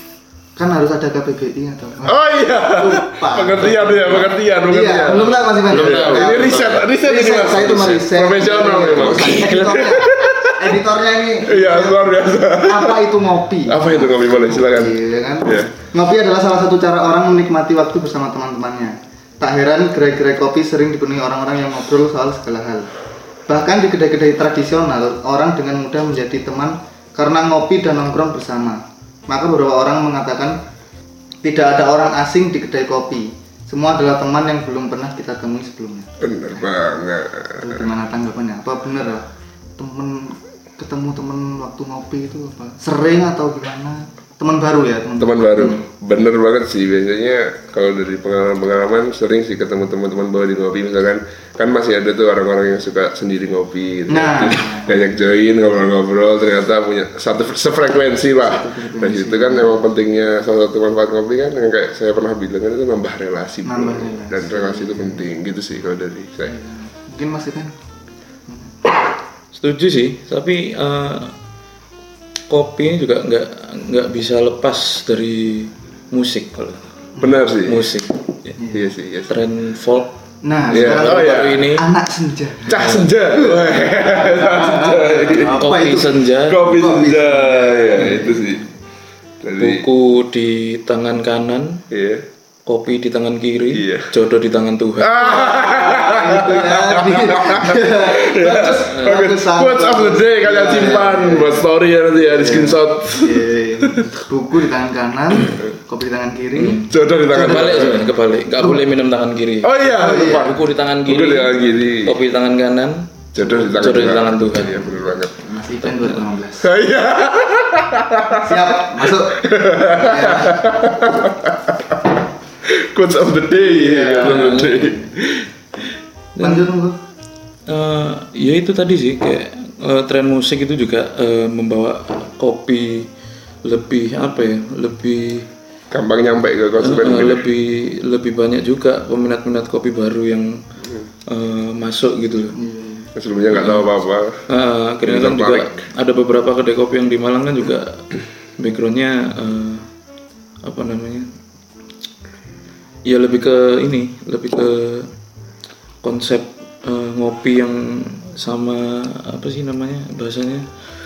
kan harus ada KPBI atau apa? Oh iya. Lupa. Pengertian ya, pengertian, pengertian. Iya, belum tahu masih banyak. Iya, Ini riset, riset ini Riset, Iya, mas. saya itu meriset. Profesional memang. Editornya, editornya ini Iya, luar biasa. apa itu ngopi? Apa itu kopi boleh silakan. Iya kan? Iya. Ngopi adalah salah satu cara orang menikmati waktu bersama teman-temannya. Tak heran gerai-gerai kopi sering dipenuhi orang-orang yang ngobrol soal segala hal. Bahkan di kedai-kedai tradisional, orang dengan mudah menjadi teman karena ngopi dan nongkrong bersama. Maka beberapa orang mengatakan tidak ada orang asing di kedai kopi. Semua adalah teman yang belum pernah kita temui sebelumnya. Bener banget. Gimana tanggapannya? Apa bener lah? Temen ketemu temen waktu ngopi itu apa? Sering atau gimana? Teman baru ya, teman teman baru bener banget sih biasanya kalau dari pengalaman-pengalaman sering sih ketemu teman-teman bawa di ngopi misalkan kan masih ada tuh orang-orang yang suka sendiri ngopi gitu Nah. banyak join ngobrol-ngobrol ternyata punya satu sefrekuensi lah dan itu kan memang pentingnya salah satu manfaat ngopi kan yang kayak saya pernah bilang kan itu nambah relasi bro. Nambah relasi. dan relasi itu penting gitu sih kalau dari saya Mungkin Mas Ivan Setuju sih, tapi eh, kopi ini juga nggak nggak bisa lepas dari musik kalau Hmm. benar sih musik iya sih iya sih tren folk Nah, Iya. sekarang Oh, iya. baru ini anak senja. cah senja Weh, cah senja Apa kopi itu? senja kopi senja ya itu sih dari buku di tangan kanan iya kopi di tangan kiri Iya. Ah, jodoh di tangan Tuhan Itu tadi. Iya. Bagus, bagus, Oke, Quotes of the day kalian simpan buat story ya nanti ya di screenshot. Iya. Buku di tangan kanan, kopi di tangan kiri. Jodoh di tangan. kebalik sebenarnya kebalik nggak boleh minum tangan kiri Oh iya, lupa. buku di tangan Buku kiri di tangan kiri. kopi di tangan kanan Jodoh di tangan. Jodoh di tangan Tuhan. Iya, benar banget. Mas Ivan 2016. Ah, Iya. Siap, masuk. Ya. Quotes of the day. Iya, quotes of the day. Lanjut monggo. Eh, ya itu tadi sih kayak eh, tren musik itu juga eh, membawa kopi lebih apa ya lebih Gampang nyampe ke konsumen eh, gitu. lebih lebih banyak juga peminat-peminat kopi baru yang eh, masuk gitu loh. Sebelumnya nggak tahu apa-apa. Eh, akhirnya kan juga tertarik. ada beberapa kedai kopi yang di Malang kan juga backgroundnya eh, apa namanya ya lebih ke ini lebih ke konsep eh, ngopi yang sama apa sih namanya bahasanya